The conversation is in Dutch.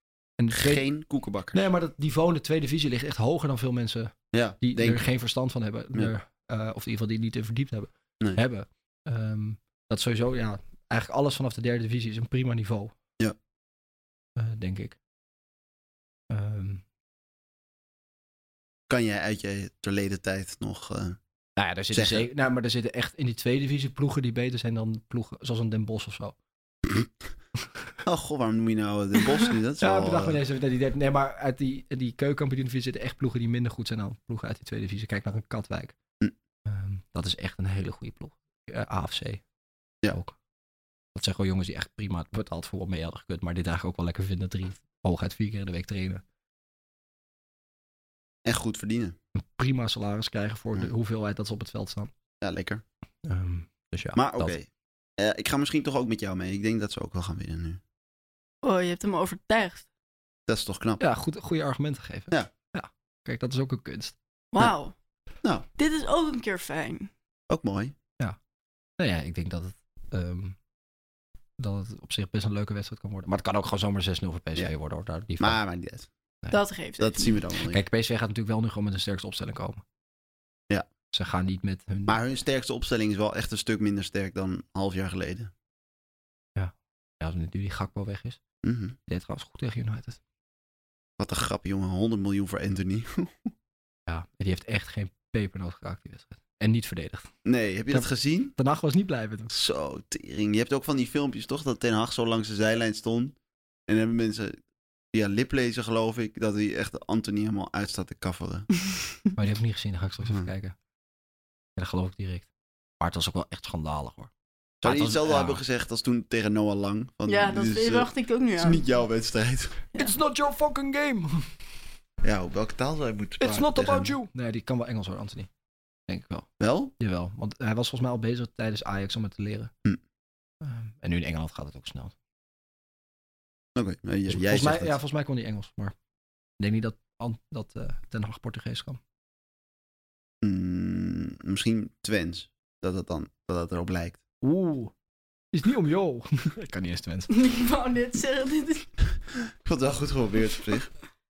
En de tweede- Geen koekenbakker. Nee, maar dat niveau in de tweede divisie ligt echt hoger dan veel mensen Ja, die denk er geen verstand van hebben. Ja. er, eh, of in ieder geval die niet in verdiept hebben. Nee. hebben. Ehm, dat sowieso, ja, eigenlijk alles vanaf de derde divisie is een prima niveau. Ja. Eh, denk ik. Ehm, Kan jij uit je verleden tijd nog... eh, nou ja, daar zitten Zeggen. zeker, nou, maar er zitten echt in die tweede divisie ploegen die beter zijn dan ploegen zoals een Den Bosch of zo. Oh god, waarom noem je nou de bos nu? Dat is Ja, wel, ik bedacht me eh, ineens even dat die derde- Nee, maar uit die, die keukenkampioen-divisie zitten echt ploegen die minder goed zijn dan ploegen uit die tweede divisie. Kijk naar een Katwijk. Hm. Ehm, dat is echt een hele goede ploeg. Eh, AFC. Ja. Ook. Dat zijn gewoon jongens die echt prima betaald voor wat mee hadden gekund. Maar dit eigenlijk ook wel lekker vinden. Drie, hooguit vier keer in de week trainen. echt eh, goed verdienen. Prima salaris krijgen voor de Hm. hoeveelheid dat ze op het veld staan. Ja, lekker. Ehm, dus ja, maar oké. dat. Eh, ik ga misschien toch ook met jou mee. Ik denk dat ze ook wel gaan winnen nu. Oh, je hebt hem overtuigd. Dat is toch knap. Ja, goed, goede argumenten geven. Ja. ja. Kijk, dat is ook een kunst. Wauw. Nou. Dit is ook een keer fijn. Ook mooi. Nou ja, ik denk dat het, ehm, dat het op zich best een leuke wedstrijd kan worden. Maar het kan ook gewoon zomaar 6-0 voor PSV Ja. worden hoor. Daar, die Maar, maar niet uit. Dat geeft dat even. zien we dan wel. weer. Kijk, PSV gaat natuurlijk wel nu gewoon met een sterkste opstelling komen. Ja. Ze gaan niet met hun... Maar hun sterkste opstelling is wel echt een stuk minder sterk dan een half jaar geleden. Ja, als nu die Gakpo weg is. Mhm. Die deed trouwens goed tegen United. Wat een grap, jongen. 100 miljoen voor Anthony. Ja, en die heeft echt geen pepernoot geraakt die wedstrijd. En niet verdedigd. nee, heb je dat Ja. gezien? Daarna was niet blij met hem. Zo, tering. Je hebt ook van die filmpjes, toch? Dat Ten Hag zo langs de zijlijn stond. En hebben mensen via liplezen, geloof ik, dat hij echt Anthony helemaal uit staat te kafferen. Maar die heb ik niet gezien. Dan ga ik straks even Hmm. kijken. Ja, dat geloof ik direct. Maar het was ook wel echt schandalig hoor. Zou het je was- hetzelfde ja. hebben gezegd als toen tegen Noah Lang? Van, ja, dit dat is, eh, dacht ik ook nu Het is aan. niet jouw wedstrijd. It's not your fucking game. Ja, op welke taal zou je moeten It's praten not tegen about hem? you. Nee, die kan wel Engels hoor, Anthony. Denk ik wel. Wel? Jawel, want hij was volgens mij al bezig tijdens Ajax om het te leren. Hm. Ehm, en nu in Engeland gaat het ook snel. Oké, nou, j- Dus jij volgens, mij, zegt ja, het. volgens mij kon hij Engels, maar ik denk niet dat, An- dat eh, Ten Hag Portugees kan. Mm, misschien Twents. Dat het dan dat het erop lijkt. Oeh, is niet om jou. ik kan niet eens Twents. Ik wou net zeggen, dit is... Ik vond het wel goed geprobeerd op zich.